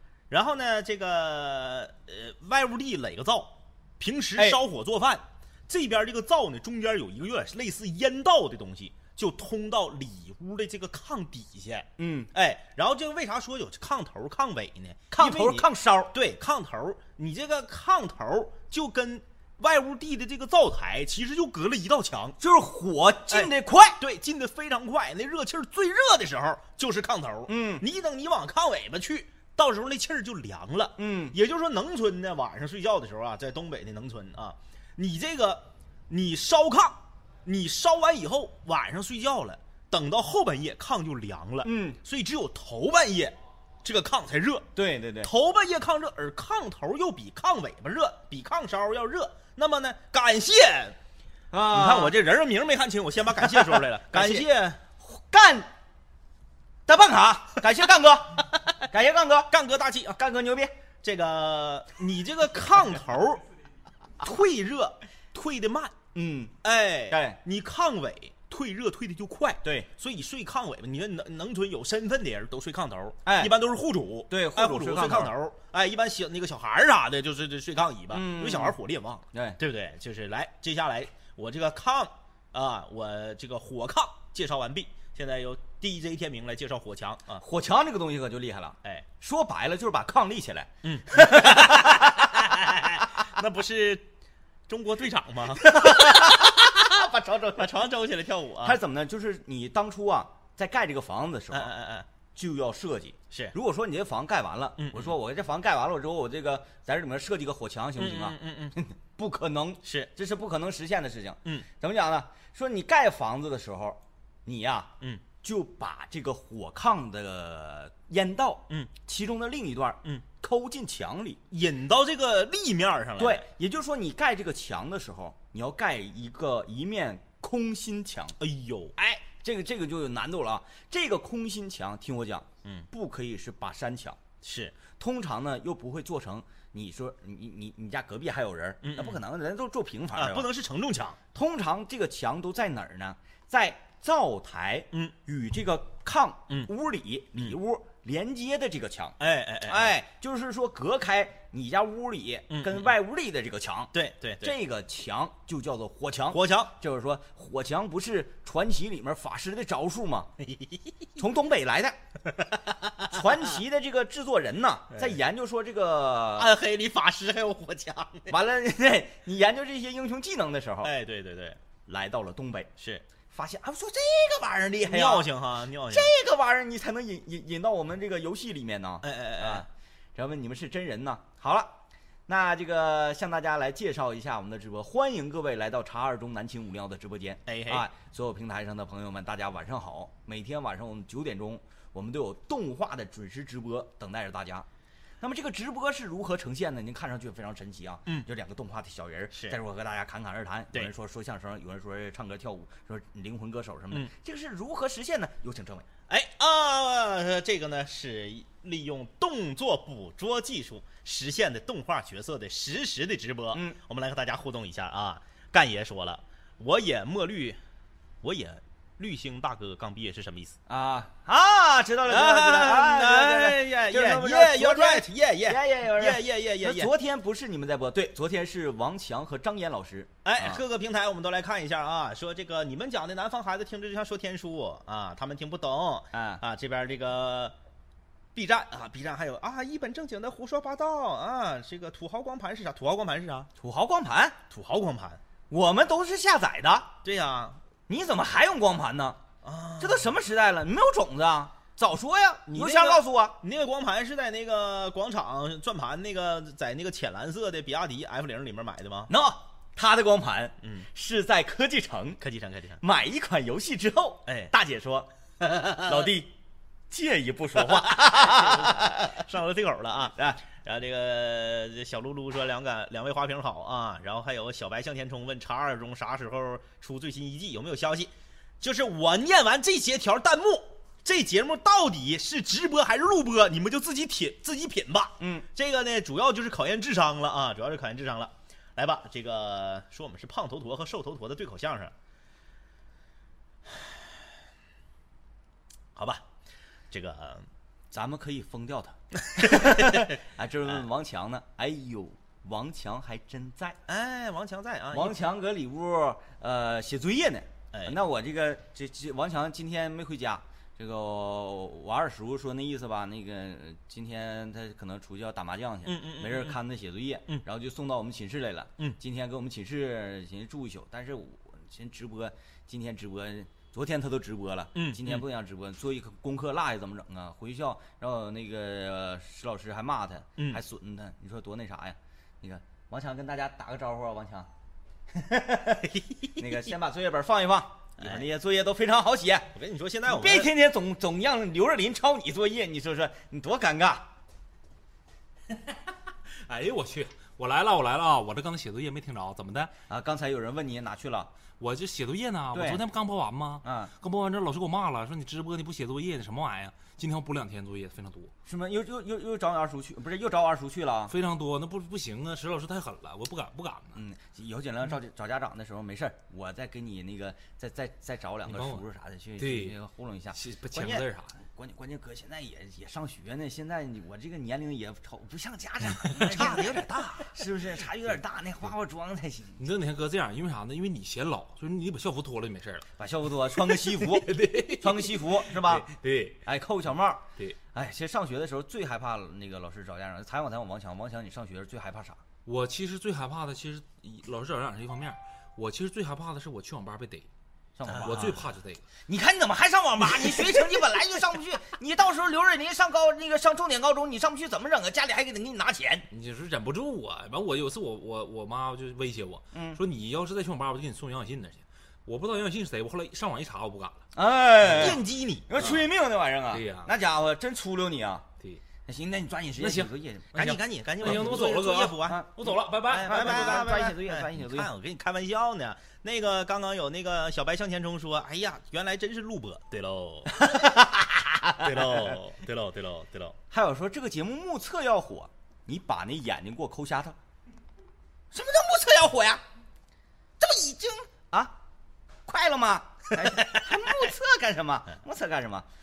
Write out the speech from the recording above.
然后呢，这个呃外屋地垒个灶，平时哎烧火做饭，这边这个灶呢中间有一个有点类似烟道的东西，就通到里屋的这个炕底下。嗯，哎，然后这个为啥说有炕头炕尾呢？炕因头为你炕梢，对炕头，你这个炕头就跟外屋地的这个灶台其实就隔了一道墙。哎就是火进的快，对，进的非常快，那热气儿最热的时候就是炕头。嗯你等你往炕尾巴去，到时候那气儿就凉了。嗯也就是说，农村呢，晚上睡觉的时候啊，在东北的农村啊，你这个你烧炕，你烧完以后晚上睡觉了，等到后半夜炕就凉了，嗯，所以只有头半夜这个炕才热，对对对，头半夜炕热，而炕头又比炕尾巴热，比炕梢要热。那么呢，感谢，啊，你看我这人儿名儿没看清，我先把感谢说出来了， 感感谢谢干的办卡，感谢干哥， 感谢干哥，干哥大气啊。干哥牛逼，这个你这个炕头儿 退热退的慢，嗯，哎，对你炕尾退热退的就快，对所以睡炕尾巴，你看农农村有身份的人都睡炕头儿，哎一般都是户主，对哎户户主主睡睡炕头儿炕头儿，哎，一般小那个小孩儿啥的，就是这睡炕尾巴，嗯因为小孩儿火力也旺，对，对不对？就是来，接下来我这个炕啊，我这个火炕介绍完毕，现在由 DJ 天明来介绍火墙啊，火墙这个东西可就厉害了，哎， 说白了就是把炕立起来，那不是中国队长吗？ 把床整，把床周起来跳舞啊！它是怎么呢？就是你当初啊在盖这个房子的时嗯候嗯嗯嗯，就要设计。是如果说你这房盖完了，嗯我说我这房盖完了之后，我这个在这里面设计个火墙行不行啊？嗯嗯嗯，嗯不可能，是这是不可能实现的事情。嗯怎么讲呢？说你盖房子的时候，你呀、嗯就把这个火炕的烟道，嗯，其中的另一段，嗯，抠进墙里。引到这个立面上来。对，，也就是说，你盖这个墙的时候，你要盖一个一面空心墙。哎呦，哎，这个这个就有难度了啊！这个空心墙，听我讲，嗯，不可以是把山墙。是通常呢，又不会做成你说你你你你家隔壁还有人儿，嗯那不可能，人都住平房啊对，吧不能是承重墙。通常这个墙都在哪儿呢？在灶台，嗯，与这个炕，嗯屋里里屋连接的这个墙，哎哎哎，哎，就是说隔开你家屋里嗯跟嗯外屋里的这个墙，对对对，这个墙就叫做火墙。火墙就是说，火墙不是传奇里面法师的招数 吗？从东北来的，传奇的这个制作人呢，哎在研究说这个，暗黑里法师还有火墙。完了， 对你研究这些英雄技能的时候，哎，对对对，来到了东北，是发现啊，我说这个玩意儿厉害啊呀尿，性哈，尿性。这个玩意儿你才能引引引到我们这个游戏里面呢。哎哎哎啊哎，，然后你们是真人呢。好了，那这个向大家来介绍一下我们的直播，欢迎各位来到茶二中南青五零幺的直播间。哎嘿啊，所有平台上的朋友们，大家晚上好。每天晚上我们九点钟，我们都有动画的准时直播等待着大家。那么这个直播是如何呈现的？您看上去非常神奇啊，嗯有两个动画的小人儿是在这儿和大家侃侃而谈，有对人说说相声，有人说唱歌跳舞，说灵魂歌手什么的，嗯这个是如何实现呢？有请政委。哎啊，这个呢是利用动作捕捉技术实现的动画角色的实时的直播。嗯，我们来和大家互动一下啊。干爷说了，我也墨绿，我也绿星大哥刚毕业是什么意思？啊啊，哎知道了，知道了，知道了，哎呀就是呀那么着耶昨，You're 天 right，耶耶耶耶有人哎耶耶耶耶那耶。昨天不是你们在播，对，昨天是王强和张岩老师。哎啊，各个平台我们都来看一下啊，说这个你们讲的南方孩子听着就像说天书啊，他们听不懂啊，啊。这边这个 B 站啊，B 站还有啊，一本正经的胡说八道啊。这个土豪光盘是啥？土豪光盘是啥？土豪光盘，土豪光盘。我们都是下载的，对呀，你怎么还用光盘呢？啊，这都什么时代了？你没有种子啊？早说呀！你邮那箱个告诉我。你那个光盘是在那个广场转盘那个，在那个浅蓝色的比亚迪 F 零里面买的吗？ no，他的光盘嗯，是在科技城科技城，科技城。买一款游戏之后，哎大姐说， 老弟，借一步说话。上楼对口了啊！哎然后这个这小噜噜说两感两位花瓶好啊，然后还有小白向前冲问叉二中啥时候出最新一季有没有消息？就是我念完这些条弹幕，这节目到底是直播还是录播，你们就自己品自己品吧。嗯，这个呢，主要就是考验智商了啊，主要是考验智商了。来吧，这个说我们是胖头陀和瘦头陀的对口相声， 好吧？这个咱们可以封掉 他。哎，这是啊问王强呢？哎呦，王强还真在。哎，王强在啊，王强搁里屋呃写作业呢。哎那我这个这这王强今天没回家，这个我我二叔说那意思吧，那个呃今天他可能出去要打麻将去，嗯嗯嗯没人看他写作业，嗯然后就送到我们寝室来了。嗯今天搁我们寝室先住一宿，但是我先直播，今天直播昨天他都直播了，嗯今天不想直播，所以功课落下怎么整啊？回校，然后那个呃石老师还骂他，嗯还损他，你说多那啥呀？那个王强跟大家打个招呼啊，王强， 那个先把作业本放一放，里面那些作业都非常好写，我跟你说，现哎在我你们别天天总总让刘若琳抄你作业，你说说你多尴尬。哎呦我去，我来了，我来了啊！我这刚才写作业没听着，怎么的？啊，刚才有人问你哪去了我这写作业呢，对我昨天不刚播完吗？啊？刚播完之后，老师给我骂了，说你直播你不写作业，你什么玩意儿？今天我补两天作业，非常多，什么又又又又找你二叔去？不是又找我二叔去了啊？非常多，那不不行啊！石老师太狠了，我不敢不敢呢。嗯，以后尽量找找家长的时候没事儿，我再给你那个再再再找两你个帮叔我叔啥的去对去糊弄一下。写不关签键个字儿啥的，关键关键哥现在也也上学呢，现在你我这个年龄也瞅不像家 长，差的有点大，是不是？差有点大，那化化妆才行。你这哪天哥这样，因为啥呢？因为你显老，所以你把校服脱了就没事了。把校服脱，穿个西服，穿个西服是吧？对哎，扣个小帽。对，哎，其实上学的时候最害怕那个老师找家长。采访采访王强，王强你上学的时候最害怕啥？我其实最害怕的，其实以老师找家长是一方面，我其实最害怕的是我去网吧被逮，上网吧、哎我最怕就这个。你看你怎么还上 网吧？你学习成绩本来就上不去，你到时候刘若琳上高那个上重点高中，你上不去怎么整啊？家里还给你给你拿钱。你就是忍不住啊！完，我有一次我我我妈就威胁我，嗯说你要是再去网吧，我就给你送杨小信那儿去。我不知道杨小信是谁，我后来上网一查，我不敢了。哎，电击你，你说催命那玩意儿啊？对呀那家伙真出溜你啊！对，那行，那你抓紧时间那写行作业去。赶紧赶紧赶紧，哎那行我那我走了哥啊作业补完。啊我走了，拜拜。拜哎拜拜拜拜拜拜，写作业哎抓紧写作你业看，我跟你开玩笑呢。那个刚刚有那个小白向前冲说：“哎呀，原来真是录播。”对 喽，对喽，对喽，对喽，对喽。还有说这个节目目测要火，你把那眼睛给我抠瞎它。什么叫目测要火呀？这不已经啊，快了吗？哎 还还目测干什么？目测干什么？